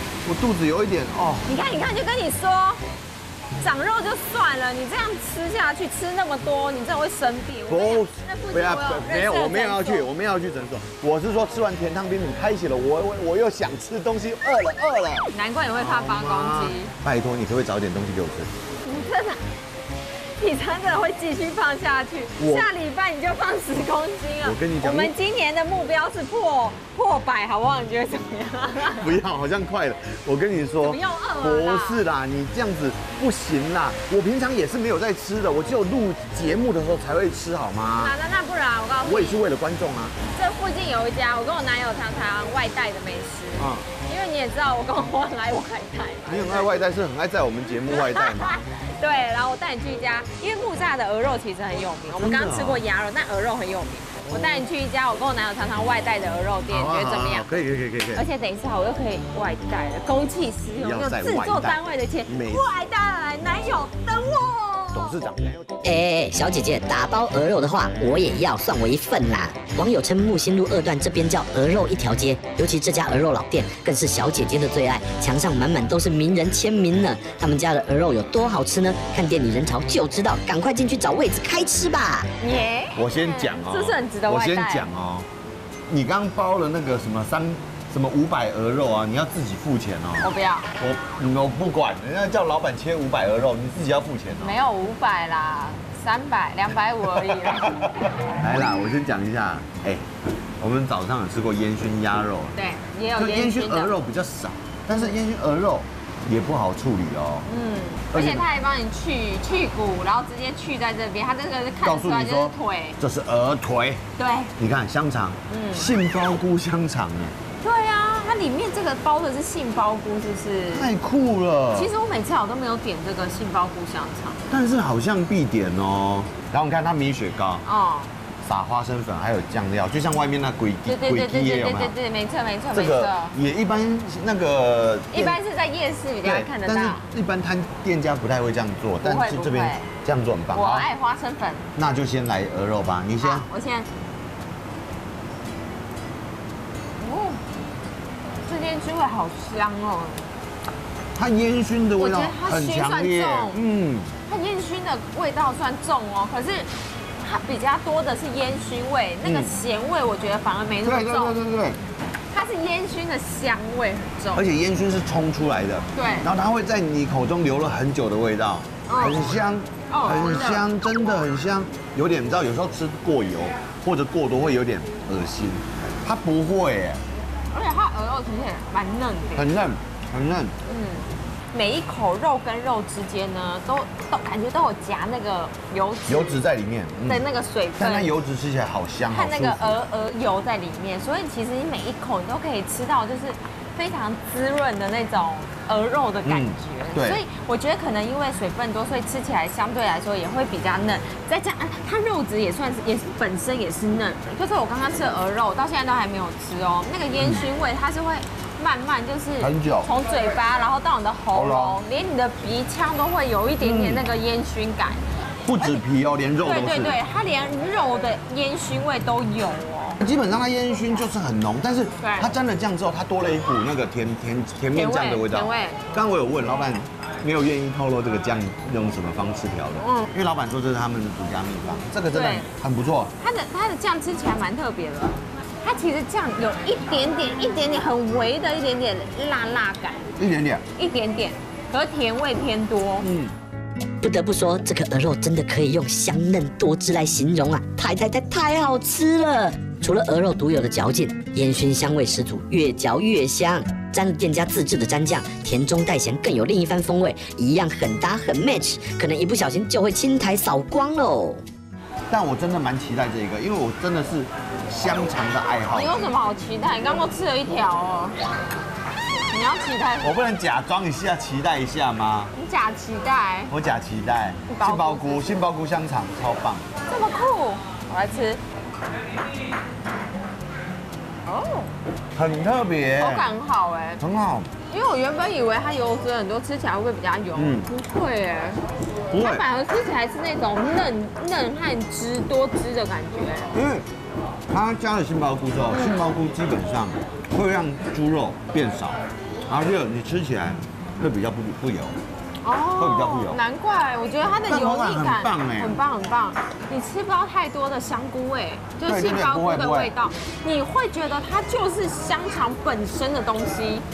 我肚子有一点哦。你看，你看，就跟你说，长肉就算了，你这样吃下去吃那么多，你真的会生病。不讲那，不要没有，我没有要去，我没有要去诊所。我是说吃完甜汤冰品开启了，我我我又想吃东西，饿了饿了。难怪你会怕八公斤。拜托，你可不可以找点东西给我吃？你真的，你真的会继续放下去。下礼拜你就放十公斤啊。我跟你讲我们今年的目标是破破百，好不好？你觉得怎么样？不要，好像快了。我跟你说，不要饿了不是啦，你这样子不行啦。我平常也是没有在吃的，我只有录节目的时候才会吃，好吗？那那那不然，我告诉你，我也是为了观众啊。这附近有一家，我跟我男友常常外带的美食。啊，因为你也知道，我跟我很爱外带嘛。你很爱外带，是很爱在我们节目外带嘛？对，然后我带你去一家，因为木栅的鹅肉其实很有名，我们刚刚吃过鸭肉，但鹅肉很有名。我带你去一家我跟我男友常常外带的鹅肉店，你觉得怎么样？可以可以可以可以而。且等一下我又可以外带了，公器私用，用制作单位的钱没外带来，男友等我。董事长，哎，小姐姐，打包鹅肉的话，我也要，算我一份啦。网友称木星路二段这边叫鹅肉一条街，尤其这家鹅肉老店更是小姐姐的最爱，墙上满满都是名人签名呢。他们家的鹅肉有多好吃呢？看店里人潮就知道，赶快进去找位置开吃吧。耶！我先讲哦，是不是很值得我？先讲哦，你刚包了那个什么三什么五百鹅肉啊，你要自己付钱哦。我不要，我嗯我不管，人家叫老板切五百鹅肉，你自己要付钱哦。没有五百啦，三百、两百五而已啦。来啦，我先讲一下，哎，我们早上有吃过烟熏鸭肉，对，也有就烟烟熏鹅肉比较少，但是烟熏鹅肉也不好处理哦。嗯，而且他还帮你去去骨，然后直接去在这边，他这个是看出来就是腿。这是鹅腿，对你看香肠，嗯杏鲍菇香肠，哎，它里面这个包的是杏鲍菇，是不是？太酷了。其实我每次好像都没有点这个杏鲍菇香肠。但是好像必点哦。然后你看它米雪糕，哦，撒花生粉，还有酱料，就像外面那鬼对对对鬼对对？对对对，没错没错这个没错。也一般那个一般是在夜市比较看得但是到。一般摊店家不太会这样做，但会是这边这样做很棒。好我爱花生粉。那就先来鹅肉吧，你先。好，我先。这间滋味好香哦。它烟熏的味道很强烈。重，嗯，它烟熏的味道算重哦，可是它比较多的是烟熏味，那个嗯。咸味我觉得反而没那么重对对重，对对。对，它是烟熏的香味很重。而。且烟熏是冲出来的，对。然后它会在你口中留了很久的味道，嗯很香，哦很香，真的很香，有点你知道，有时候吃过油或者过多会有点恶心，它不会耶，而且它鹅肉其实也蛮嫩的，很嫩，很嫩，嗯，每一口肉跟肉之间呢，都都感觉都有夹那个油脂油脂在里面，嗯。的那个水分，但它油脂吃起来好香，好和那个。鹅鹅油在里面，所以其实你每一口你都可以吃到就是非常滋润的那种鹅肉的感觉。嗯对所以我觉得可能因为水分多，所以吃起来相对来说也会比较嫩。再加上它肉质也算是也是本身也是嫩，就是我刚刚吃的鹅肉，到现在都还没有吃哦。那个烟熏味它是会慢慢就是很久从嘴巴然后到你的喉喉咙咙，连你的鼻腔都会有一点点那个烟熏感。不止皮哦，连肉。对对对，它连肉的烟熏味都有哦。基本上它烟熏就是很浓，但是它沾了酱之后，它多了一股那个甜甜甜面酱的味道。甜味刚刚我有问老板，没有愿意透露这个酱用什么方式调的。嗯嗯，因为老板说这是他们的独家秘方，这个真的很不错。它的它的酱吃起来蛮特别的，它其实酱有一点点一点点很微的一点点辣辣感，一点点，一点点，和甜味偏多。嗯，不得不说，这个鹅肉真的可以用香嫩多汁来形容啊！太太太太好吃了！除了鹅肉独有的嚼劲，烟熏香味十足，越嚼越香。沾了店家自制的蘸酱，甜中带咸，更有另一番风味，一样很搭很 match，可能一不小心就会青苔扫光喽。但我真的蛮期待这个，因为我真的是香肠的爱好你。有什么好期待？你刚刚都吃了一条哦。你要期待，我不能假装一下期待一下吗？你假期待，我假期待。杏鲍菇杏鲍菇，杏鲍菇香肠超棒。这么酷，我来吃。哦，很特别，口感很好哎，很好。因为我原本以为它油脂很多，吃起来会比较油？嗯不会哎，不会它，反而吃起来是那种嫩嫩和汁多汁的感觉。因为它加了杏鲍菇之后，杏鲍菇基本上会让猪肉变少，而且你吃起来会比较不不油。哦，会比较不油难怪，我觉得它的油腻感很棒哎很棒很棒。你吃不到太多的香菇味，就是杏鲍菇的味道，你会觉得它就是香肠本身的东西，